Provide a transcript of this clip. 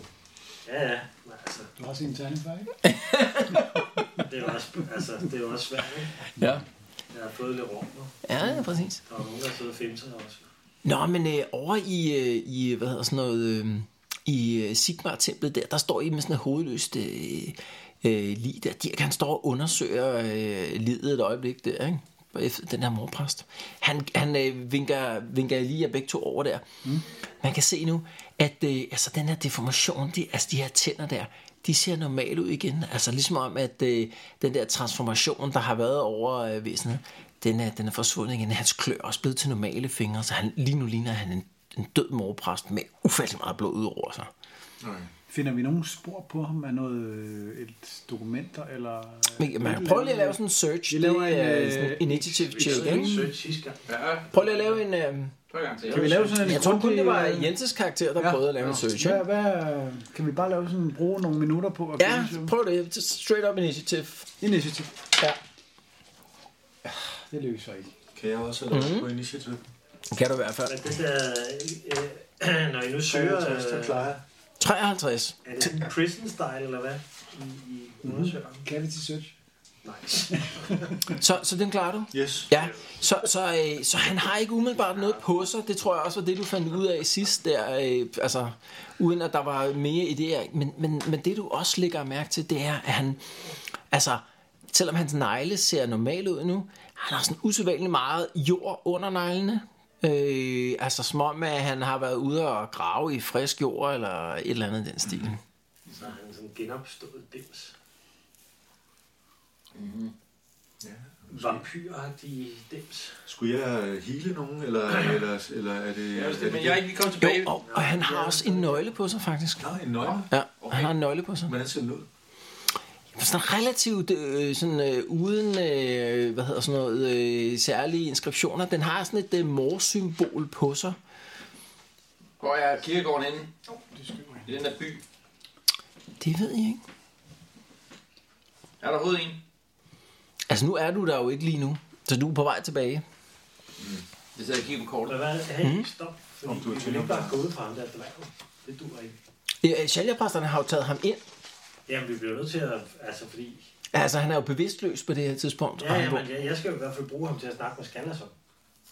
Ja, ja. Men altså, Du har sin tegning for, ikke? det er jo også, altså, det er jo også svært, ikke? Ja. Jeg har fået lidt rum nu. Ja, præcis. Der er nogen, der har siddet og femser også. Nå, men øh, over i, øh, i, hvad hedder sådan noget, øh, i øh, Sigmar-templet der, der står I med sådan et hovedløst øh, øh, lige der. Dirk, han står og undersøger øh, livet et øjeblik der, ikke? Efter den her morpræst. Han, han øh, vinker, vinker lige jer begge to over der. Mm. Man kan se nu, at øh, altså, den her deformation, de, altså de her tænder der, de ser normale ud igen. Altså ligesom om, at øh, den der transformation, der har været over øh, væsenet, den er, den er forsvundet igen. Hans klør er også blevet til normale fingre, så han, lige nu ligner han en, en død morpræst med ufattelig meget blod ud over sig. Finder vi nogen spor på ham af noget, øh, et dokumenter eller... Men, jamen, prøv lige at lave sådan en search. Vi laver det er en, øh, sådan en initiative check. Det er ikke? sødt sidste gang. Ja, Prøv lige at lave en... Øh, prøv en gang til. Kan vi lave sådan en jeg tror kun, grundig, det var øh, Jenses karakter, der ja. prøvede at lave en search. Hvad, ikke? hvad, kan vi bare lave sådan, bruge nogle minutter på at Ja, prøv det. Straight up initiative. Initiativ. Ja. Ah, Det lykkes så ikke. Kan jeg også have lov Mhm. mm-hmm. på initiativ? Kan du i hvert fald. Men det der, øh, når I nu søger, øh, 53. er det sådan en prison style, eller hvad? I, I undersøger? Cavity search. Så, så den klarer du? Yes. Ja, så, så, øh, så han har ikke umiddelbart noget på sig. Det tror jeg også var det, du fandt ud af sidst der. Øh, altså, uden at der var mere idéer. Men, men, men det, du også lægger mærke til, det er, at han... Altså, selvom hans negle ser normal ud nu, han har sådan usædvanligt meget jord under neglene. Øh, altså, som om, at han har været ude og grave i frisk jord, eller et eller andet i den stil. Så har han sådan en genopstået dims. Vampyragtige dims. Skulle jeg øh, hele nogen, eller, eller, eller er det... Ja, er hvis det- det Men jeg er ikke lige kommet tilbage. Jo, og, og han har også en nøgle på sig, faktisk. Nej, en nøgle. Ja, han har en nøgle på sig. Hvordan ser den ud? Sådan relativt øh, sådan, øh, uden øh, hvad hedder sådan noget, øh, særlige inskriptioner. Den har sådan et øh, morsymbol på sig. Hvor er kirkegården henne? I den der by. Det ved jeg ikke. Er der overhovedet en? Altså nu er du der jo ikke lige nu, så du er på vej tilbage. Det sidder jeg og kigger på kortet. Hvad var det? Hey, stop. Fordi Om du er vi til kan ikke bare nogen, gå ud fra ham der dværg. Det dur ikke. Øh, Shalja-præsterne har jo taget ham ind. Jamen, vi bliver nødt til at... Altså, fordi... Altså han er jo bevidstløs på det her tidspunkt. Ja, og ja, han men jeg, jeg skal jo i hvert fald bruge ham til at snakke med Skanderson.